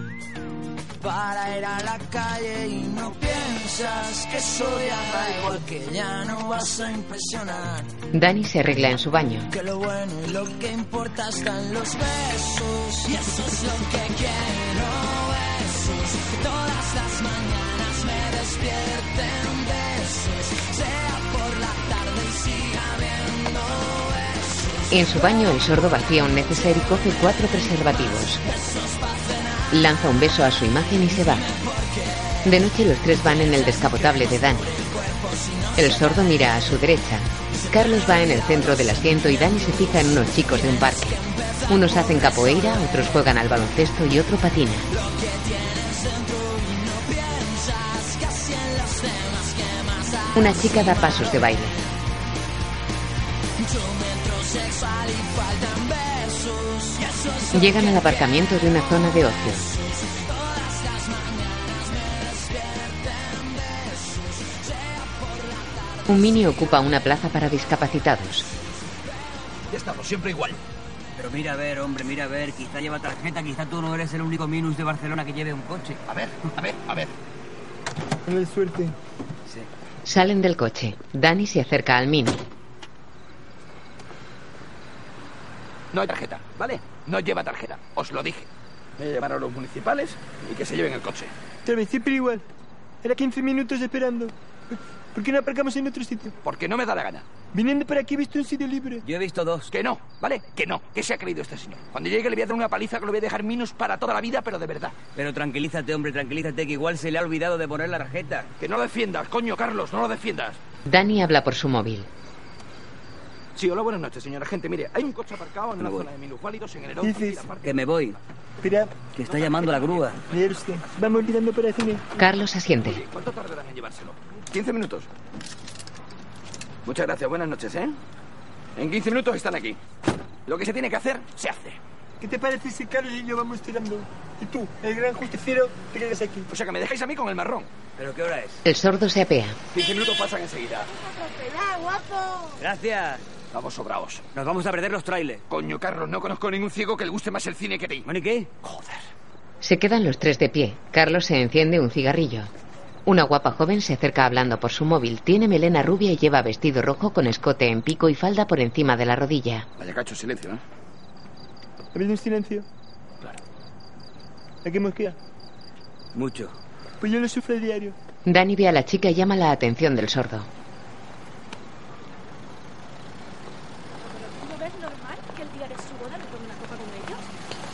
Para ir a la calle y no piensas que soy da igual que ya no vas a impresionar. Dani se arregla en su baño. Que lo bueno y lo que importa están los besos. Y eso es lo que quiero, besos. Todas las mañanas me despierten besos. Sea por la tarde y siga viendo besos. En su baño el sordo vacía un neceser y coge cuatro preservativos. Besos pa' cenar Lanza un beso a su imagen y se va. De noche los tres van en el descapotable de Dani. El sordo mira a su derecha. Carlos va en el centro del asiento y Dani se fija en unos chicos de un parque. Unos hacen capoeira, otros juegan al baloncesto y otro patina. lo que tienes dentro y no piensas casi en los temas que más amas. Una chica da pasos de baile. Tu metro sexual y faltan besos. Y eso es lo Llegan que al aparcamiento de una zona de ocio. Todas las mañanas me despierten besos. Sea por la tarde. Un mini ocupa una plaza para discapacitados. Ya estamos, siempre igual. Pero mira a ver, hombre, mira a ver. Quizá lleva tarjeta, quizá tú no eres el único minus de Barcelona que lleve un coche. A ver, a ver, a ver. Dale suerte. Sí. Salen del coche. Danny se acerca al Mini. No hay tarjeta, ¿vale? No lleva tarjeta, os lo dije. Me llamaron los municipales y que se lleven el coche. Travis, siempre igual. Era 15 minutos esperando. ¿Por qué no aparcamos en otro sitio? Porque no me da la gana. Viniendo para aquí he visto un sitio libre. Yo he visto dos. Que no, ¿vale? Que no. ¿Qué se ha creído este señor? Cuando llegue le voy a dar una paliza que lo voy a dejar minus para toda la vida, pero de verdad. Pero tranquilízate, hombre, tranquilízate, que igual se le ha olvidado de poner la tarjeta. Que no lo defiendas, coño, Carlos, no lo defiendas. Danny habla por su móvil. Sí, hola, buenas noches, señora gente. Mire, hay un coche aparcado en la zona de minus válidos en el Dices Que me voy. Espera, Que está llamando la grúa. mira usted. Vamos olvidando para cine. Carlos asiente. ¿Cuánto tardarán en llevárselo? 15 minutos. Muchas gracias, buenas noches, ¿eh? En 15 minutos están aquí. Lo que se tiene que hacer, se hace. ¿Qué te parece si Carlos y yo vamos tirando? Y tú, el gran justiciero, te quedas aquí. O sea que me dejáis a mí con el marrón. ¿Pero qué hora es? El sordo se apea. 15 minutos pasan enseguida. guapo! Gracias. Vamos sobraos. Nos vamos a perder los trailers. Coño, Carlos, no conozco ningún ciego que le guste más el cine que ti. Oh, ¿Bueno y qué? Se quedan los tres de pie. Carlos se enciende un cigarrillo. Una guapa joven se acerca hablando por su móvil. Tiene melena rubia y lleva vestido rojo con escote en pico y falda por encima de la rodilla. Vaya cacho, silencio, ¿eh? Ha habido un silencio. Claro. ¿A qué mosquea? Mucho. Pues yo lo sufro a diario. Danny ve a la chica y llama la atención del sordo. ¿No ves normal que el día de su boda me tome una copa con ellos?